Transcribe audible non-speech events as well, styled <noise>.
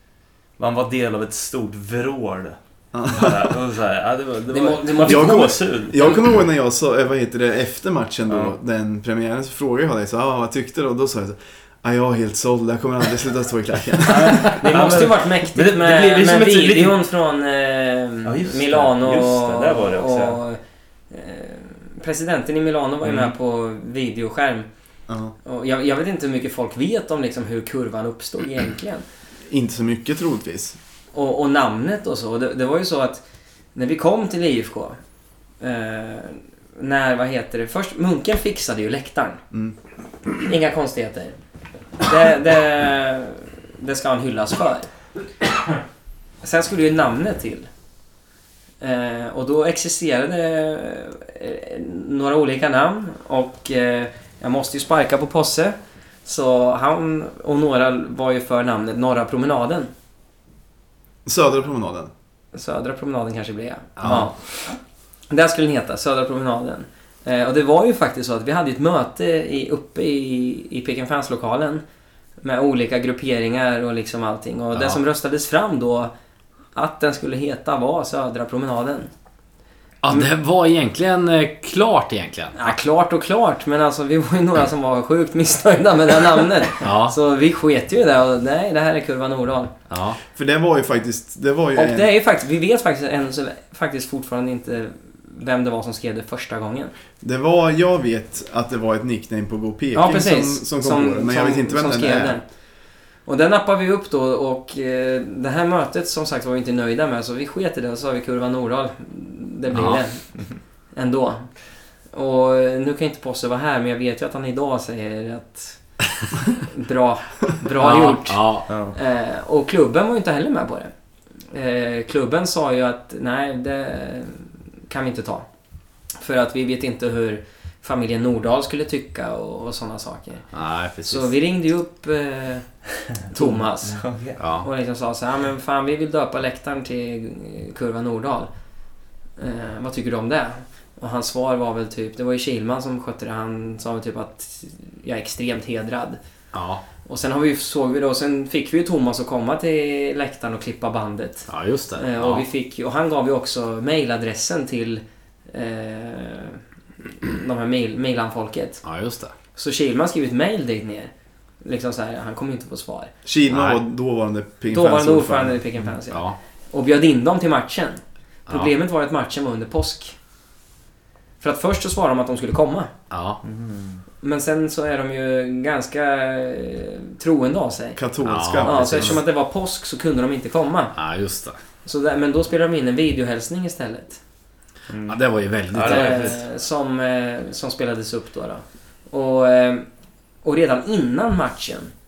man var del av ett stort vrål. Ja. Bara, det var så här, ja, det var, det Det var, må- det man måste- fick Jag kommer-. Jag kommer ihåg när jag sa, eh, vad heter det, efter matchen då, Ja. den premiären, så frågade jag dig så, ah, vad tyckte du? Och då sa jag så, ah, jag är helt såld, jag kommer aldrig sluta stå i klacken. Det <laughs> måste ju varit mäktigt men det- det med, blir- det är som med ett- videon från eh, Ja, just det. Milano Just det, där var det också. och eh, presidenten i Milano var ju Mm. med på videoskärm. Ja. Och jag, jag vet inte hur mycket folk vet om liksom hur kurvan uppstod egentligen. Inte så mycket troligtvis. Och, och namnet och så. Det, det var ju så att när vi kom till IFK. Eh, när, vad heter det, först Munken fixade ju läktaren. Mm. Inga konstigheter. Det, det, det ska han hyllas för. Sen skulle ju namnet till. Eh, och då existerade eh, några olika namn och eh, jag måste ju sparka på Posse. Så han och några var ju för namnet Norra Promenaden. Södra promenaden. Södra promenaden kanske blir jag. Ja. Där skulle den heta, Södra promenaden. Eh, och det var ju faktiskt så att vi hade ett möte i, uppe i, i Peking Fans-lokalen. Med olika grupperingar och liksom allting. Och Ja. det som röstades fram då att den skulle heta var Södra promenaden. Ja, det var egentligen eh, klart egentligen. Ja, klart och klart, men alltså vi var ju några som var sjukt missnöjda med det här namnet. <laughs> Ja, Så vi sket ju i det och nej, det här är Kurva Nordahl. ja. För det var ju faktiskt, det var ju Och en, det är ju faktiskt, vi vet faktiskt, än så, faktiskt fortfarande inte vem det var som skrev det första gången. det var, jag vet att det var ett nickname på Go Peking Ja, precis. som, som kom på det, men jag vet inte vem som den skrev är. den. Och den nappade vi upp då och eh, det här mötet som sagt var vi inte nöjda med så vi sket i det och så sa vi Kurva Nordahl. Det blir Ja. det. Ändå. Och eh, nu kan inte Posse vara här men jag vet ju att han idag säger att <laughs> bra, bra ja, gjort. Ja, Ja. Eh, och klubben var ju inte heller med på det. Eh, klubben sa ju att nej, det kan vi inte ta. För att vi vet inte hur familjen Nordahl skulle tycka och, och sådana saker. Nej, precis. Så vi ringde ju upp eh, <laughs> Thomas Ja. och liksom sa så här, "Ja, men fan vi vill döpa läktaren till eh, Kurva Nordahl. Eh, vad tycker du om det? Och hans svar var väl typ, det var ju Kilman som skötte det, han sa väl typ att jag är extremt hedrad. Ja. Och sen har vi, såg vi då, sen fick vi ju Thomas att komma till läktaren och klippa bandet. ja, just det. Eh, och, Ja. vi fick, och han gav ju också mailadressen till eh, de här mail, mailanfolket. ja, just det. Så Kilman skrev ett mail dit ner. Liksom så här, han kommer inte få svar. Kilman var dåvarande Ping Dåvarande Fans ordförande i and Fans, ja. Ja. Och bjöd in dem till matchen. Ja. Problemet var att matchen var under påsk. För att först så svarade de att de skulle komma. Ja. Mm. Men sen så är de ju ganska eh, troende av sig. Katolska. Ja, Ja, så eftersom att det var påsk så kunde de inte komma. ja, just det. Så där, men då spelade de in en videohälsning istället. Mm. Ja, det var ju väldigt Ja, häftigt. Som, eh, som spelades upp då. då. Och, eh, och redan innan matchen